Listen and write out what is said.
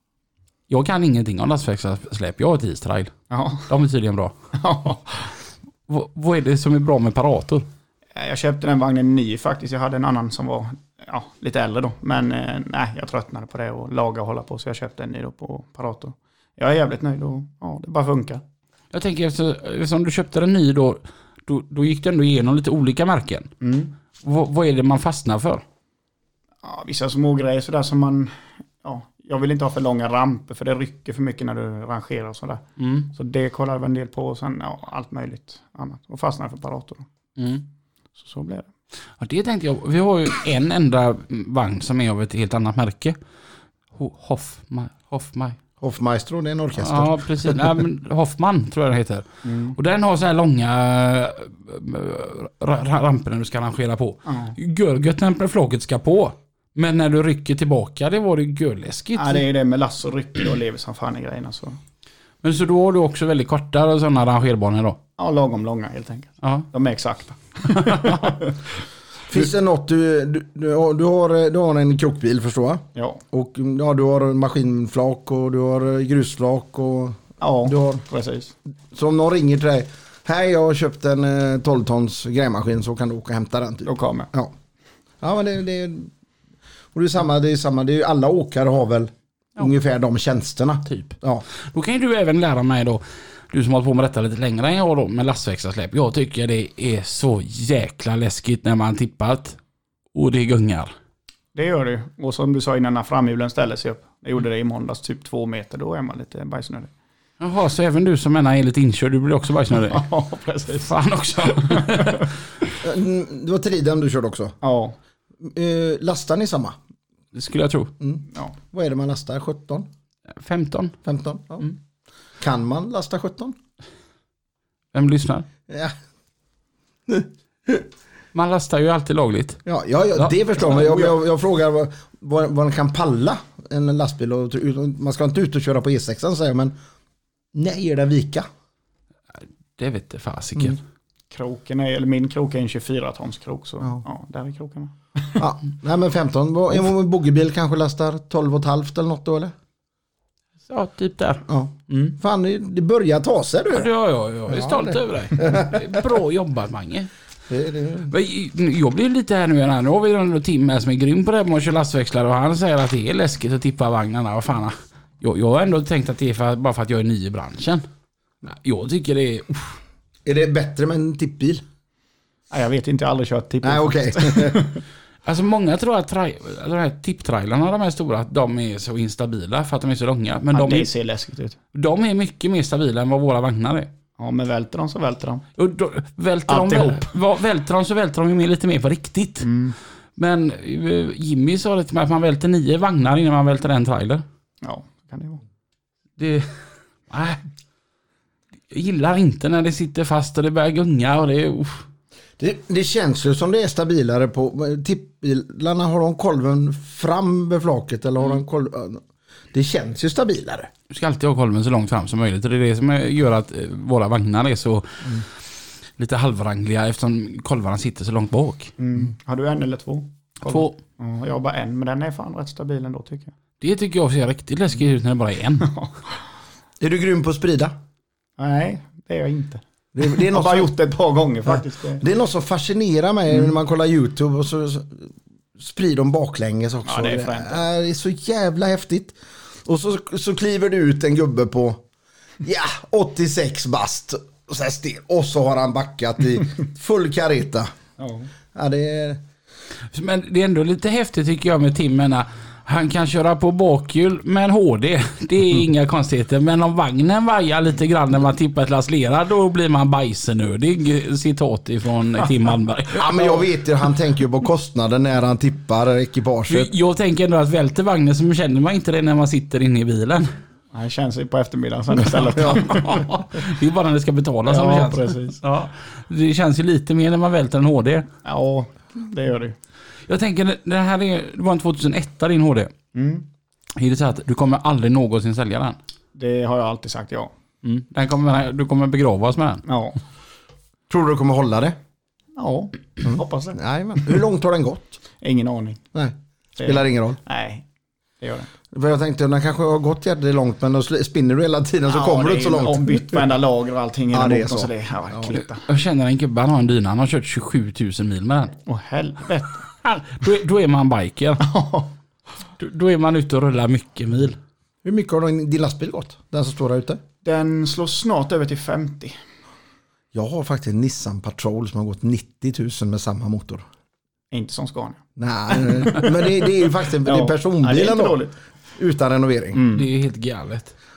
Jag kan ingenting om lastvägssläp. Jag har ett Israel. Ja. De är tydligen bra. V- vad är det som är bra med parator? Jag köpte den vagnen ny faktiskt. Jag hade en annan som var ja, lite äldre då. Men eh, nej, jag tröttnade på det och laga och hålla på. Så jag köpte en ny då på Parator. Jag är jävligt nöjd och ja, det bara funkar. Jag tänker eftersom, eftersom du köpte den ny då, då, då gick du ändå igenom lite olika märken. V- vad är det man fastnar för? Ja, vissa små grejer sådär som man... Ja, jag vill inte ha för långa ramper för det rycker för mycket när du rangerar och sådär. Så det kollade jag en del på och sen ja, allt möjligt annat. Och fastnade för Parator. då. Så, så blev det. Ja, det tänkte jag. Vi har ju en enda vagn som är av ett helt annat märke. Ho- Hoffma, Hoffma, Hoffmaestro, det är en orkester. Ja, precis. Nej, men Hoffman tror jag den heter. Mm. Och den har så här långa äh, ra- ra- ramper när du ska rangera på. Görgött när flåget ska på. Men när du rycker tillbaka, det var det ju görläskigt. Ja, det är ju det med lass och rycker och lever som fan i grejerna. Så. Men så då har du också väldigt korta sådana rangerbanor då? Ja, lagom långa helt enkelt. Ja. De är exakta. Finns det något du, du, du, har- du, har, du har en krokbil förstår jag? Ja. Och ja, du har maskinflak och du har grusflak och Ja, du har... precis. Så om någon ringer till dig. Hej, jag har köpt en eh, 12-tons grävmaskin så kan du åka och hämta den. Typ. Då kommer jag. Ja. Ja men det, det, och det är samma, det är samma, det är ju alla åkare har väl ungefär de tjänsterna. Typ. Ja. Då kan ju du även lära mig då, du som har hållit på med detta lite längre än jag då, med lastväxlarsläp. Jag tycker det är så jäkla läskigt när man tippat och det gungar. Det gör du. Och som du sa innan när framhjulen ställer sig upp. Jag gjorde det i måndags, typ två meter. Då är man lite bajsnödig. Jaha, så även du som menar är lite inkörd, du blir också bajsnödig? Ja, precis. Fan också. Mm, Det var Tridem du körde också. Ja, Eh, lastar ni samma? Det skulle jag tro. ja. Vad är det man lastar? 17? 15. 15? Ja. Mm. Kan man lasta 17? Vem lyssnar? Ja, Man lastar ju alltid lagligt. ja, ja, ja Ja. det förstår man. Jag, jag, jag frågar vad, vad, vad den kan palla en lastbil. Och, man ska inte ut och köra på E6 säger jag, men nej, är den vika? Det vet jag fasiken. Kroken är, eller min krok är en 24-tonskrok. Så Ja. ja. där är krokarna. Ja, nej men 15. Vad- En bogeybil kanske lastar 12,5 eller något då eller? Ja, typ där. Ja. Fan, det- det börjar ta sig Ja, du. det har jag. Jag är stolt över dig. Bra jobbat Mange. Det- det- Men Jag blir lite här nu. här. Nu har vi en timme här som är grym på det här med att köra lastväxlar och han säger att det är läskigt att tippa vagnarna. Vad fan. Jag, jag har ändå tänkt att det är för, bara för att jag är ny i branschen. Jag tycker det är... Är det bättre med en tippbil? Nej, jag vet inte, jag har aldrig kört typ tipp. Nej, okej. Alltså många tror att tri- de här tipptrailarna, de här stora, att de är så instabila för att de är så långa. Men Ja, de, det är, ser läskigt ut. de är mycket mer stabila än vad våra vagnar är. Ja, men välter de så välter de. Och då, välter, de, väl, Alltihop. va- välter de så välter de ju mer- lite mer på riktigt. Men eh, Jimmy sa det till mig att man välter nio vagnar innan man välter en trailer. Ja, så kan det vara. Det... Nej. Jag gillar inte när det sitter fast och det börjar gunga och det är... uff. Det, det känns ju som det är stabilare på eh, tippbilarna. Har de kolven fram vid flaket eller har de kolven... Det känns ju stabilare. Du ska alltid ha kolven så långt fram som möjligt. Och det är det som är- gör att eh, våra vagnar är så lite halvrangliga eftersom kolvarna sitter så långt bak. Mm. Har du en eller två? Två. Ja, jag har bara en, men den är fan rätt stabil ändå tycker jag. Det tycker jag ser riktigt läskigt ut när det bara är en. Är du grym på att sprida? Nej, det är jag inte. Det, det, är, Jag har något bara som, gjort det ett par gånger faktiskt. Mm. Det- det är något som fascinerar mig när man kollar YouTube och så, så sprider de baklänges också. Ja, det är fränt. det är så jävla häftigt. Och så, så kliver det ut en gubbe på ja, 86 bast. Och så, här stel, och så har han backat i full kareta. Ja. Ja, det är... Men det är ändå lite häftigt tycker jag med Tim. menar, Han kan köra på bakhjul med en HD. Det är inga konstigheter. Men om vagnen vajar lite grann när man tippar ett lass lera, då blir man bajsenödig. Citat ifrån Tim Malmberg. Ja, men jag vet ju, han tänker ju på kostnaden när han tippar ekipaget. Jag tänker ändå att välter vagnen så känner man inte det när man sitter inne i bilen. Nej, Det känns ju på eftermiddagen sen istället. Det är bara när det ska betalas som det ja, känns. precis. Ja, det känns ju lite mer när man välter en HD. Ja, det gör det ju. Jag tänker, det här är, det var en 2001 din HD. Mm. Är det så att du kommer aldrig någonsin sälja den? Det har jag alltid sagt ja. Mm. Den kommer, du kommer begravas med den. Ja, Tror du du kommer hålla det? ja hoppas det. Nej, men. Hur långt har den gått? Ingen aning. Nej, Det, spelar ingen roll. Nej, det gör det inte. För jag tänkte, den kanske har gått jättelångt, men då sl- spinner du hela tiden så kommer du inte så långt. Ombytt varenda lager och allting. Ja, innan det är motorn, så. det ja, klippa. Jag känner en gubbe, han har en dyna, han har kört 27 000 mil med den. Åh helvete. Han- Då, är- då är man biker. Då, då är man ute och rullar mycket mil. Hur mycket har din din lastbil gått? Den som står där ute? Den slår snart över till 50. Jag har faktiskt en Nissan Patrol som har gått 90 000 med samma motor. Inte som Scania. Nej, men det, det är ju faktiskt en det är Mm. Ja. personbil Nej, det är inte ändå, dåligt. Utan renovering. Det är helt galet.